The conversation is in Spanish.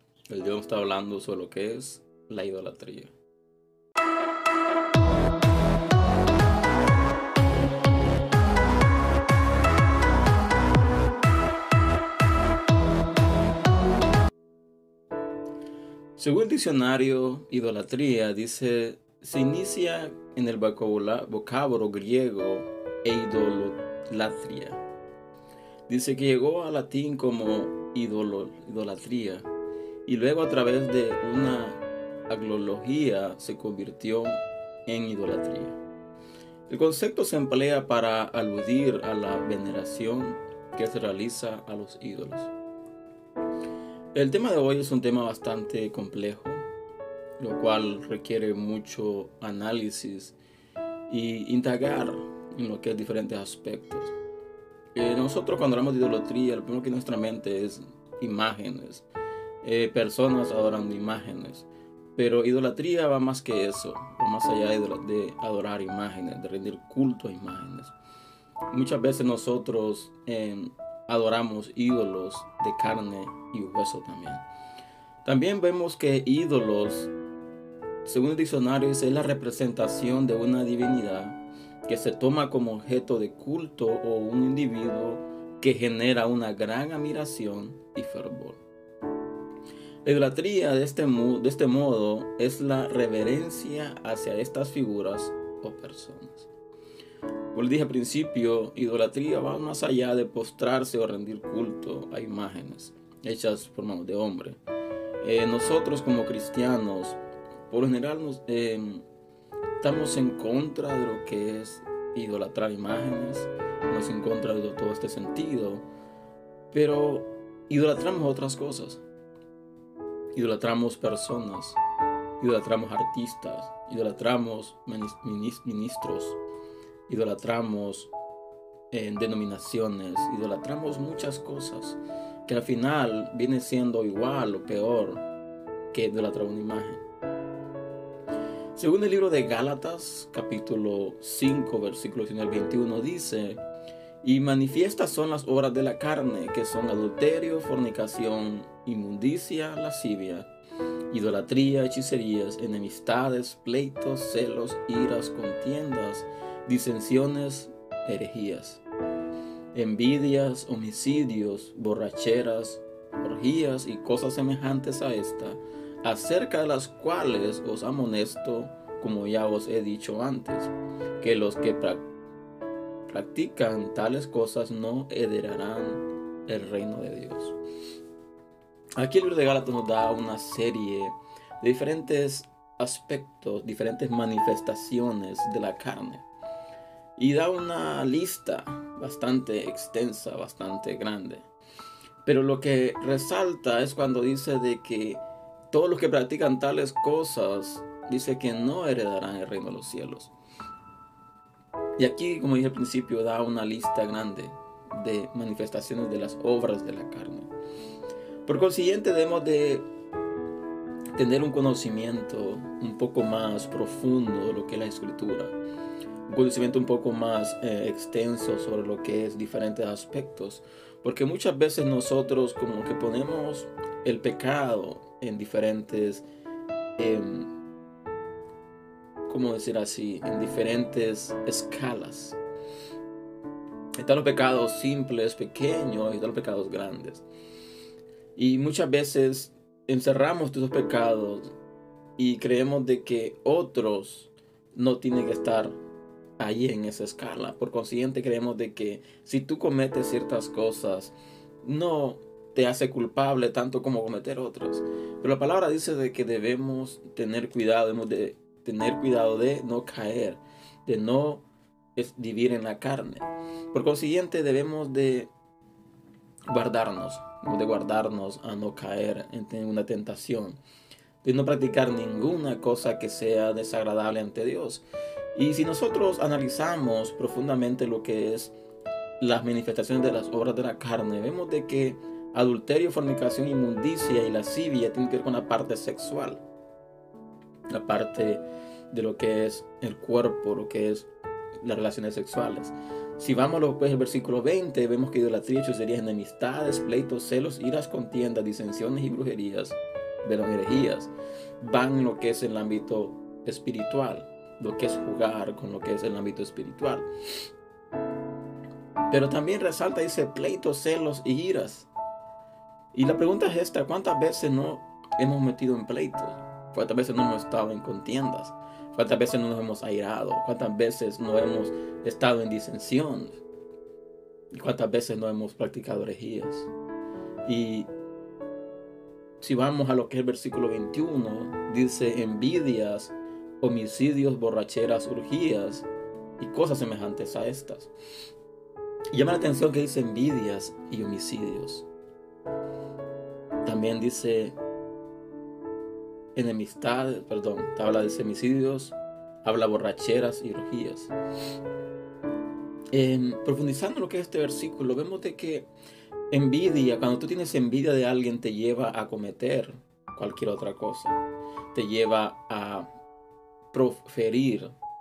El día está hablando sobre lo que es la idolatría. Según el diccionario, idolatría dice, se inicia en el vocablo griego e idolatría. Dice que llegó al latín como idolatría y luego a través de una aglología se convirtió en idolatría. El concepto se emplea para aludir a la veneración que se realiza a los ídolos. El tema de hoy es un tema bastante complejo, lo cual requiere mucho análisis y indagar en lo que es diferentes aspectos. Eh, nosotros cuando hablamos de idolatría, lo primero que nuestra mente es imágenes, eh, personas adorando imágenes. Pero idolatría va más que eso, va más allá de, adorar imágenes, de rendir culto a imágenes. Muchas veces nosotros eh, adoramos ídolos de carne y hueso también. También vemos que ídolos, según el diccionario, es la representación de una divinidad que se toma como objeto de culto o un individuo que genera una gran admiración y fervor. La idolatría de este, de este modo es la reverencia hacia estas figuras o personas. Como les dije al principio, idolatría va más allá de postrarse o rendir culto a imágenes hechas por manos de hombre. Eh, nosotros como cristianos, por lo general, nos, em, estamos en contra de lo que es idolatrar imágenes, nos en contra de todo este sentido, pero idolatramos otras cosas. Idolatramos personas, idolatramos artistas, idolatramos ministros, idolatramos en denominaciones, idolatramos muchas cosas que al final viene siendo igual o peor que idolatrar una imagen. Según el libro de Gálatas, capítulo 5, versículo 21, dice, y manifiestas son las obras de la carne, que son adulterio, fornicación, inmundicia, lascivia, idolatría, hechicerías, enemistades, pleitos, celos, iras, contiendas, disensiones, herejías, envidias, homicidios, borracheras, orgías y cosas semejantes a esta, acerca de las cuales os amonesto, como ya os he dicho antes, que los que practican tales cosas no heredarán el reino de Dios. Aquí el libro de Gálatas nos da una serie de diferentes aspectos, diferentes manifestaciones de la carne y da una lista bastante extensa, bastante grande. Pero lo que resalta es cuando dice de que todos los que practican tales cosas, dice que no heredarán el reino de los cielos. Y aquí, como dije al principio, da una lista grande de manifestaciones de las obras de la carne. Por consiguiente, debemos de tener un conocimiento un poco más profundo de lo que es la escritura un conocimiento un poco más eh, extenso sobre lo que es diferentes aspectos. Porque muchas veces nosotros como que ponemos el pecado en diferentes, eh, ¿cómo decir así? En diferentes escalas. Están los pecados simples, pequeños, y están los pecados grandes. Y muchas veces encerramos esos pecados y creemos de que otros no tienen que estar ahí en esa escala. Por consiguiente, creemos de que si tú cometes ciertas cosas, no te hace culpable tanto como cometer otras. Pero la palabra dice de que debemos tener cuidado, debemos de tener cuidado de no caer, de no vivir en la carne. Por consiguiente, debemos de guardarnos, de guardarnos a no caer en una tentación, de no practicar ninguna cosa que sea desagradable ante Dios. Y si nosotros analizamos profundamente lo que es las manifestaciones de las obras de la carne, vemos de que adulterio, fornicación, inmundicia y lascivia tienen que ver con la parte sexual, la parte de lo que es el cuerpo, lo que es las relaciones sexuales. Si vamos a pues, el versículo 20, vemos que idolatría, hechicerías, enemistades, pleitos, celos, iras, contiendas, disensiones y brujerías, verán herejías, van lo que es el ámbito espiritual, lo que es jugar con lo que es el ámbito espiritual. Pero también resalta, dice, pleitos, celos y iras. Y la pregunta es esta, ¿cuántas veces no hemos metido en pleitos? ¿Cuántas veces no hemos estado en contiendas? ¿Cuántas veces no nos hemos airado? ¿Cuántas veces no hemos estado en disensión? ¿Y cuántas veces no hemos practicado herejías? Y si vamos a lo que es el versículo 21, dice envidias, homicidios, borracheras, urgías y cosas semejantes a estas. Y llama la atención que dice envidias y homicidios. También dice enemistad, perdón, habla de homicidios, habla borracheras y orgías. profundizando en lo que es este versículo, vemos de que envidia, cuando tú tienes envidia de alguien, te lleva a cometer cualquier otra cosa. Te lleva a proferir